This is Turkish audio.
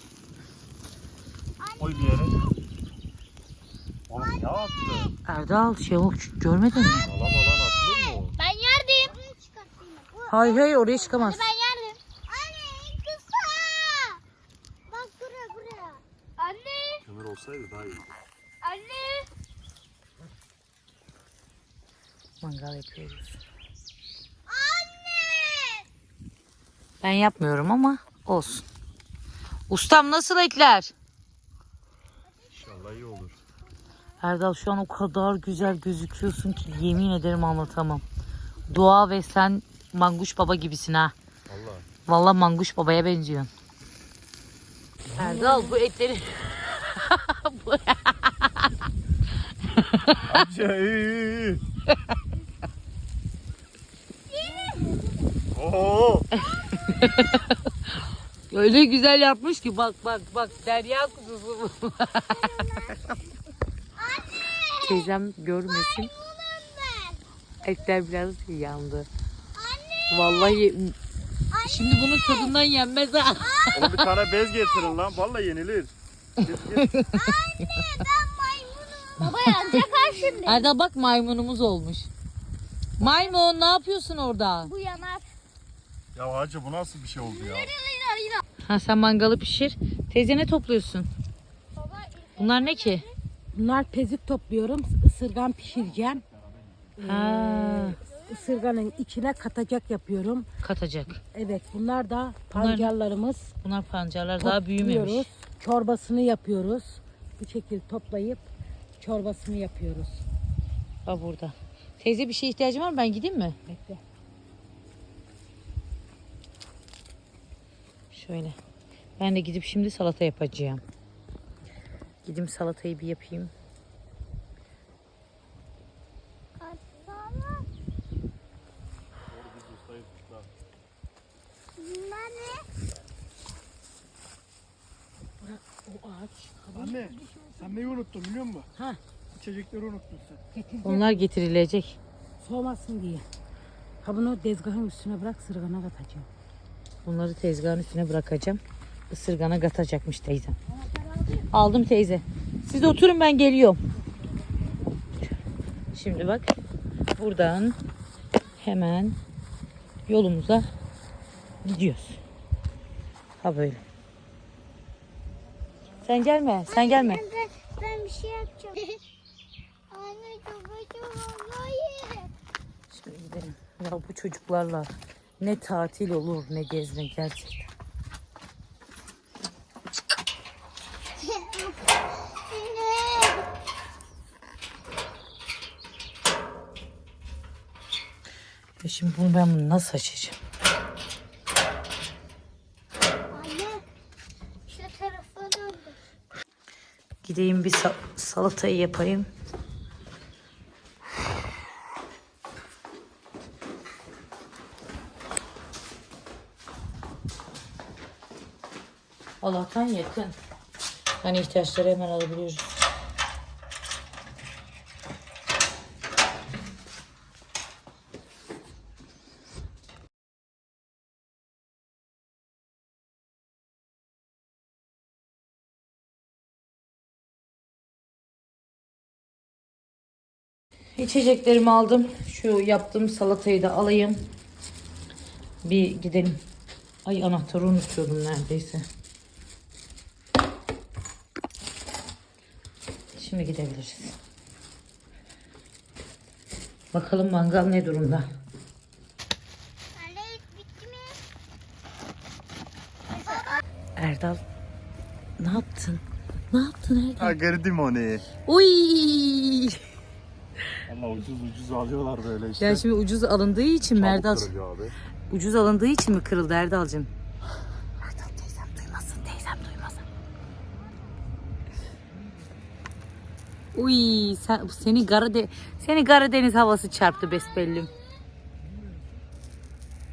Koy bir yere. Oğlum ne yaptın? Erdal şey yok görmedin mi? Alan alan atılır mı o? Ben yerdeyim. Hayır hayır oraya çıkamaz. Ben yerdim. Anne kısa. Bak buraya buraya. Anne. Kömür olsaydı daha iyi. Anne. Mangal yapıyoruz. Anne. Ben yapmıyorum ama olsun. Ustam nasıl ekler? İnşallah iyi olur. Erdal şu an o kadar güzel gözüküyorsun ki yemin ederim anlatamam. Doğa ve sen Manguş Baba gibisin ha. Valla. Vallahi Manguş Baba'ya benziyorsun. Erdal bu etleri... Bu-. Oo. Öyle güzel yapmış ki bak bak bak derya kuzusu bu. Teyzem görmesin. Etler biraz yandı. Vallahi şimdi bunun tadından yenmez ha. Oğlum bir tane bez getirin lan. Valla yenilir. Git git. Baba yanacak ha şimdi. Erdal bak maymunumuz olmuş. Maymun ne yapıyorsun orada? Bu yanar. Ya hacı bu nasıl bir şey oldu ya? Ha sen mangalı pişir. Teyze ne topluyorsun? Baba Bunlar ne ki? Bunlar pezik topluyorum. Isırgan pişireceğim. Ha, Isırganın içine katacak yapıyorum. katacak. Evet bunlar da Bunlar- pancarlarımız. Bunlar pancarlar daha büyümemiş. Çorbasını yapıyoruz. Bu şekilde toplayıp çorbasını yapıyoruz. Bak burada. Teyze bir şey ihtiyacın var mı? Ben gideyim mi? Bekle. Şöyle. Ben de gidip şimdi salata yapacağım. Gideyim salatayı bir yapayım. Anne sen neyi unuttun biliyor musun? Ha. İçecekleri unuttun sen. Getirdim. Onlar getirilecek. Soğumasın diye. Ha bunu tezgahın üstüne bırak sırgana katacağım. Bunları tezgahın üstüne bırakacağım. Isırgana katacakmış teyzem. Aldım teyze. Siz oturun ben geliyorum. Şimdi bak buradan hemen yolumuza gidiyoruz. Ha böyle. Sen gelme, sen gelme. Bir şey yapacağım. Anne babacığım vallahi. Şimdi gidelim. Ya bu çocuklarla ne tatil olur ne gezme gerçekten. Ya şimdi bunu ben bunu nasıl açacağım? Anne. Şu tarafa döndüm. Gideyim bir sa- salatayı yapayım. Allah'tan yakın. Hani ihtiyaçları hemen alabiliyoruz. İçeceklerimi aldım. Şu yaptığım salatayı da alayım. Bir gidelim. Ay anahtarı unutuyordum neredeyse. Şimdi gidebiliriz. Bakalım mangal ne durumda. Anne bitti mi? Erdal ne yaptın? Ne yaptın Erdal? Agırdım onu. Uy! Ama ucuz ucuz alıyorlar böyle işte. Ya şimdi ucuz alındığı için Erdal? Çabuk kırılıyor abi. Ucuz alındığı için mi kırıldı Erdal'cığım? Erdal teyzem duymasın, teyzem duymasın. Uy, sen, seni Garade, seni Karadeniz havası çarptı besbellim.